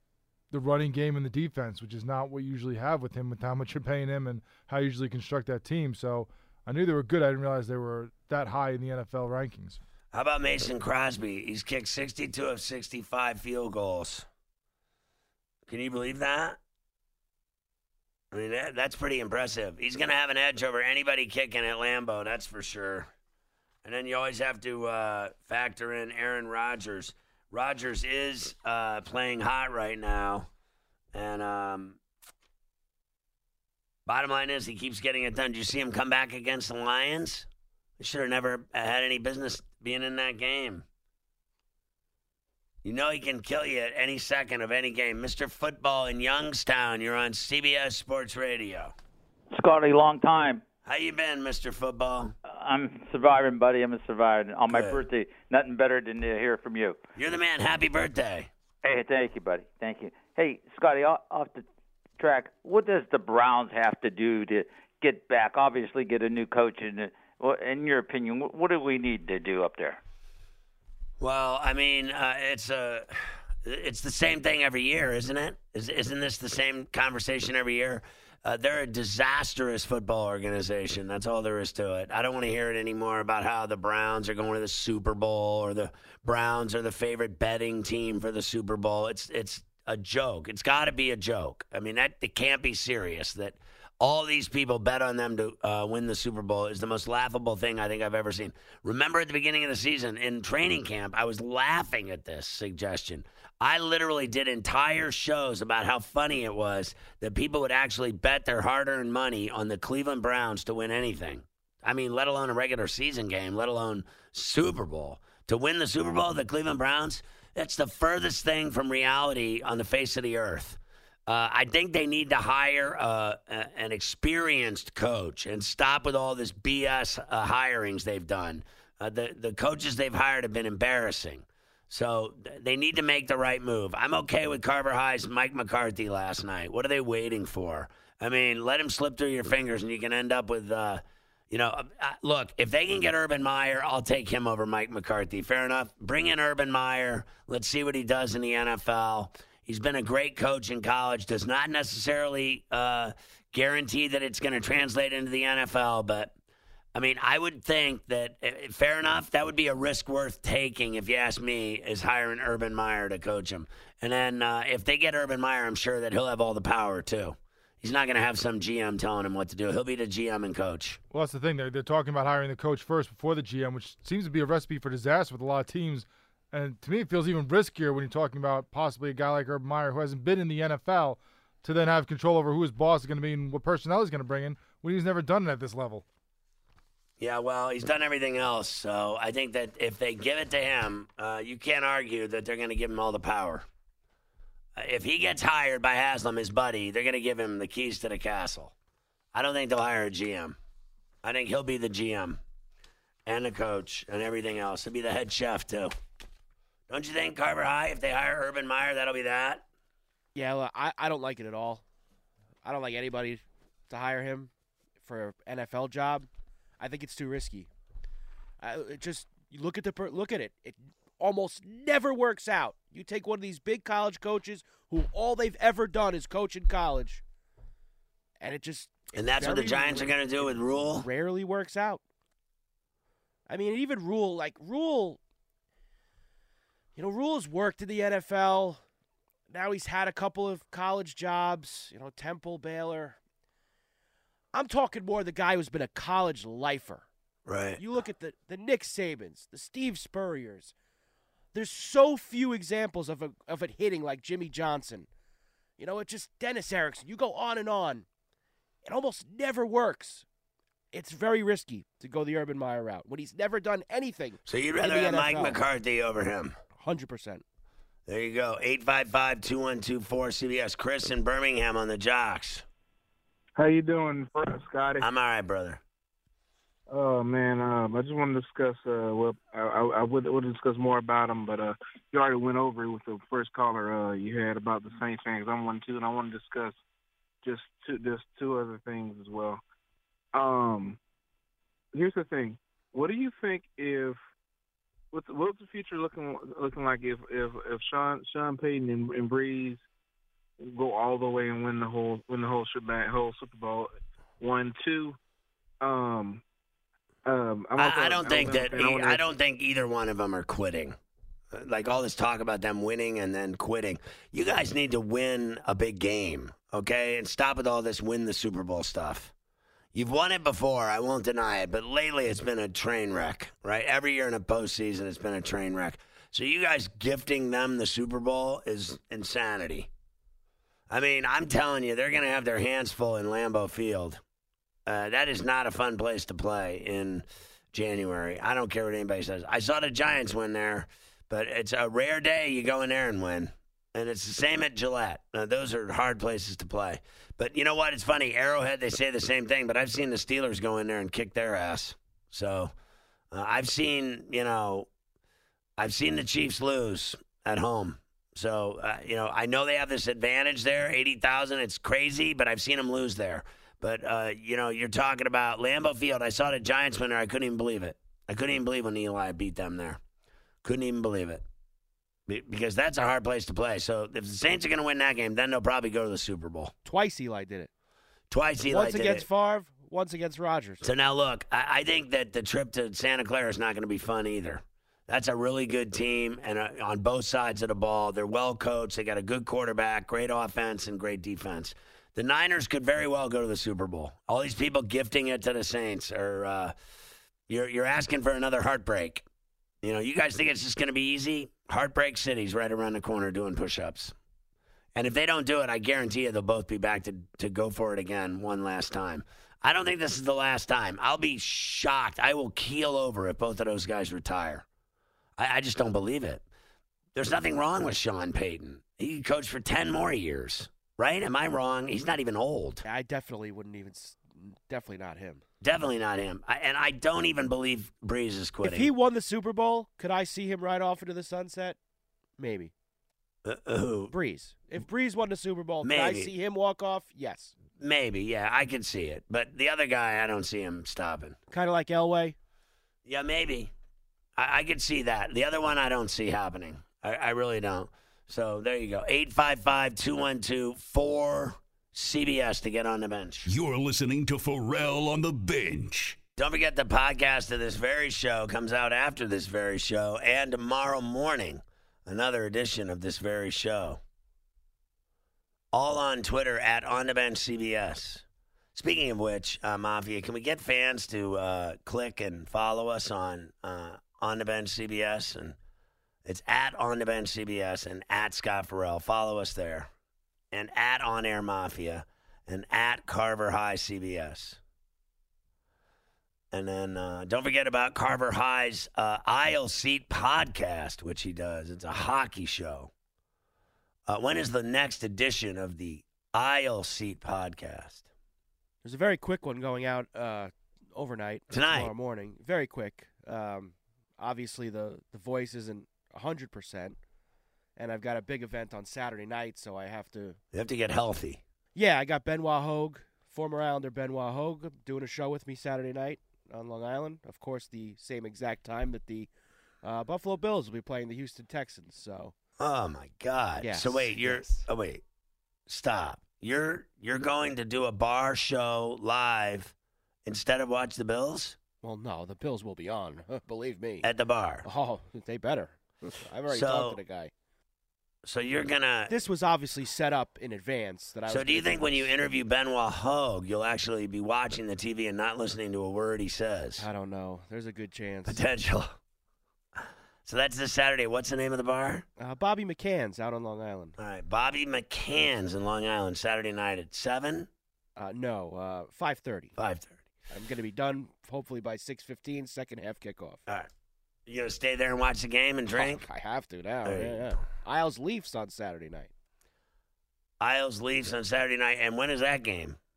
the running game and the defense, which is not what you usually have with him with how much you're paying him and how you usually construct that team. So I knew they were good. I didn't realize they were that high in the NFL rankings. How about Mason Crosby? He's kicked 62 of 65 field goals. Can you believe that? I mean, that, that's pretty impressive. He's going to have an edge over anybody kicking at Lambeau, that's for sure. And then you always have to uh, factor in Aaron Rodgers. Rodgers is uh, playing hot right now. And um, bottom line is, he keeps getting it done. Did you see him come back against the Lions? He should have never had any business being in that game. You know he can kill you at any second of any game. Mr. Football in Youngstown, you're on CBS Sports Radio. Scotty, long time. How you been, Mr. Football? I'm surviving, buddy. I'm a survivor. On my Good. birthday, nothing better than to hear from you. You're the man. Happy birthday. Hey, thank you, buddy. Thank you. Hey, Scotty, off off the track. What does the Browns have to do to get back? Obviously, get a new coach. And well, in your opinion, what, what do we need to do up there? Well, I mean, uh, it's a, it's the same thing every year, isn't it? Is, isn't this the same conversation every year? Uh, they're a disastrous football organization. That's all there is to it. I don't want to hear it anymore about how the Browns are going to the Super Bowl or the Browns are the favorite betting team for the Super Bowl. It's it's a joke. It's got to be a joke. I mean, that it can't be serious. That all these people bet on them to uh, win the Super Bowl is the most laughable thing I think I've ever seen. Remember at the beginning of the season in training camp, I was laughing at this suggestion. I literally did entire shows about how funny it was that people would actually bet their hard earned money on the Cleveland Browns to win anything. I mean, let alone a regular season game, let alone Super Bowl. To win the Super Bowl, the Cleveland Browns, that's the furthest thing from reality on the face of the earth. Uh, I think they need to hire uh, a- an experienced coach and stop with all this BS uh, hirings they've done. Uh, the the coaches they've hired have been embarrassing. So they need to make the right move. I'm okay with Carver High's Mike McCarthy last night. What are they waiting for? I mean, let him slip through your fingers, and you can end up with, uh, you know, uh, uh, look. If they can get Urban Meyer, I'll take him over Mike McCarthy. Fair enough. Bring in Urban Meyer. Let's see what he does in the NFL. He's been a great coach in college. Does not necessarily uh, guarantee that it's going to translate into the NFL, but I mean, I would think that eh, fair enough. That would be a risk worth taking, if you ask me, is hiring Urban Meyer to coach him. And then uh, if they get Urban Meyer, I'm sure that he'll have all the power too. He's not going to have some GM telling him what to do. He'll be the GM and coach. Well, that's the thing. They're, they're talking about hiring the coach first before the GM, which seems to be a recipe for disaster with a lot of teams And to me, it feels even riskier when you're talking about possibly a guy like Urban Meyer who hasn't been in the NFL to then have control over who his boss is going to be and what personnel he's going to bring in when he's never done it at this level. Yeah, well, he's done everything else. So I think that if they give it to him, uh, you can't argue that they're going to give him all the power. Uh, If he gets hired by Haslam, his buddy, they're going to give him the keys to the castle. I don't think they'll hire a GM. I think he'll be the GM and the coach and everything else. He'll be the head chef, too. Don't you think, Carver High, if they hire Urban Meyer, that'll be that? Yeah, well, I, I don't like it at all. I don't like anybody to hire him for an NFL job. I think it's too risky. Uh, it just you look at the per- look at it. It almost never works out. You take one of these big college coaches who all they've ever done is coach in college, and it just And that's what the Giants are going to do with Rhule? rarely works out. I mean, even Rhule, like Rhule, you know, Rhule's worked in the NFL. Now he's had a couple of college jobs, you know, Temple, Baylor. I'm talking more the guy who's been a college lifer. Right. You look at the the Nick Sabans, the Steve Spurriers. There's so few examples of a, of it hitting like Jimmy Johnson. You know, it just Dennis Erickson. You go on and on. It almost never works. It's very risky to go the Urban Meyer route when he's never done anything. So you'd rather have Mike McCarthy over him? Hundred percent. There you go. 855 2124 CBS. Chris in Birmingham on the Jocks. How you doing, Scotty? I'm all right, brother. Oh man, um, I just want to discuss. Uh, well, I, I, I would would discuss more about them, but uh, you already went over it with the first caller uh, you had about the Saints fans. I'm one too, and I want to discuss just two just two other things as well. Um, here's the thing. What do you think if what's what's the future looking looking like if if if Sean Sean Payton and, and Brees go all the way and win the whole win the whole shebang, whole Super Bowl one two. Um, um, I, I don't think that. E- I don't think either one of them are quitting. Like all this talk about them winning and then quitting. You guys need to win a big game, okay? And stop with all this win the Super Bowl stuff. You've won it before, I won't deny it, but lately it's been a train wreck, right? Every year in a postseason, it's been a train wreck. So you guys gifting them the Super Bowl is insanity. I mean, I'm telling you, they're going to have their hands full in Lambeau Field. Uh, that is not a fun place to play in January. I don't care what anybody says. I saw the Giants win there, but it's a rare day you go in there and win. And it's the same at Gillette. Uh, those are hard places to play. But you know what? It's funny. Arrowhead, they say the same thing, but I've seen the Steelers go in there and kick their ass. So uh, I've seen, you know, I've seen the Chiefs lose at home. So, uh, you know, I know they have this advantage there 80,000. It's crazy, but I've seen them lose there. But, uh, you know, you're talking about Lambeau Field. I saw the Giants win there. I couldn't even believe it. I couldn't even believe when Eli beat them there. Couldn't even believe it. Because that's a hard place to play. So if the Saints are going to win that game, then they'll probably go to the Super Bowl. Twice Eli did it. Twice Eli once against it. Favre, once against Rodgers. So now look, I, I think that the trip to Santa Clara is not going to be fun either. That's a really good team, and uh, on both sides of the ball, they're well coached. They got a good quarterback, great offense, and great defense. The Niners could very well go to the Super Bowl. All these people gifting it to the Saints are uh, you're you're asking for another heartbreak. You know, you guys think it's just going to be easy? Heartbreak City's right around the corner doing push-ups. And if they don't do it, I guarantee you they'll both be back to, to go for it again one last time. I don't think this is the last time. I'll be shocked. I will keel over if both of those guys retire. I, I just don't believe it. There's nothing wrong with Sean Payton. He could coach for 10 more years, right? Am I wrong? He's not even old. I definitely wouldn't even. Definitely not him. Definitely not him. I, and I don't even believe Brees is quitting. If he won the Super Bowl, could I see him right off into the sunset? Maybe. Uh, who? Brees. If Brees won the Super Bowl, could I see him walk off? Yes. Maybe, yeah, I can see it. But the other guy, I don't see him stopping. Kind of like Elway. Yeah, maybe. I, I could see that. The other one, I don't see happening. I, I really don't. So there you go. 855 212 4CBS to get on the bench. You're listening to Ferrall on the bench. Don't forget the podcast of this very show comes out after this very show, and tomorrow morning, another edition of this very show. All on Twitter at On the Bench CBS. Speaking of which, uh, Mafia, can we get fans to uh, click and follow us on uh, On the Bench CBS and It's at On the Bench CBS and at Scott Ferrall. Follow us there. And at On Air Mafia and at Carver High CBS. And then uh, don't forget about Carver High's uh, Aisle Seat podcast, which he does. It's a hockey show. Uh, when is the next edition of the Aisle Seat podcast? There's a very quick one going out uh, overnight Tonight. tomorrow morning. Very quick. Um, obviously, the the voice isn't hundred percent, and I've got a big event on Saturday night, so I have to. You have to get healthy. Yeah, I got Benoit Hogue, former Islander Benoit Hogue, doing a show with me Saturday night on Long Island. Of course, the same exact time that the uh, Buffalo Bills will be playing the Houston Texans. So Oh my God! Yes, So wait, you're yes. oh wait, stop. You're you're going to do a bar show live instead of watch the Bills Well, no, the Bills will be on. Believe me. at the bar. Oh, they better. I've already So- talked to the guy. So you're gonna. This was obviously set up in advance. That I. So do you think when you interview Benoit Hogue, you'll actually be watching the TV and not listening to a word he says? I don't know. There's a good chance. Potential. So that's this Saturday. What's the name of the bar? Uh, Bobby McCann's out on Long Island. All right, Bobby McCann's in Long Island Saturday night at seven, Uh, no, uh, five thirty. five thirty. I'm going to be done hopefully by six fifteen. Second half kickoff. All right, you gonna stay there and watch the game and drink? Oh, I have to now. There Yeah, yeah. Isles Leafs on Saturday night. Isles Leafs on Saturday night, and when is that game?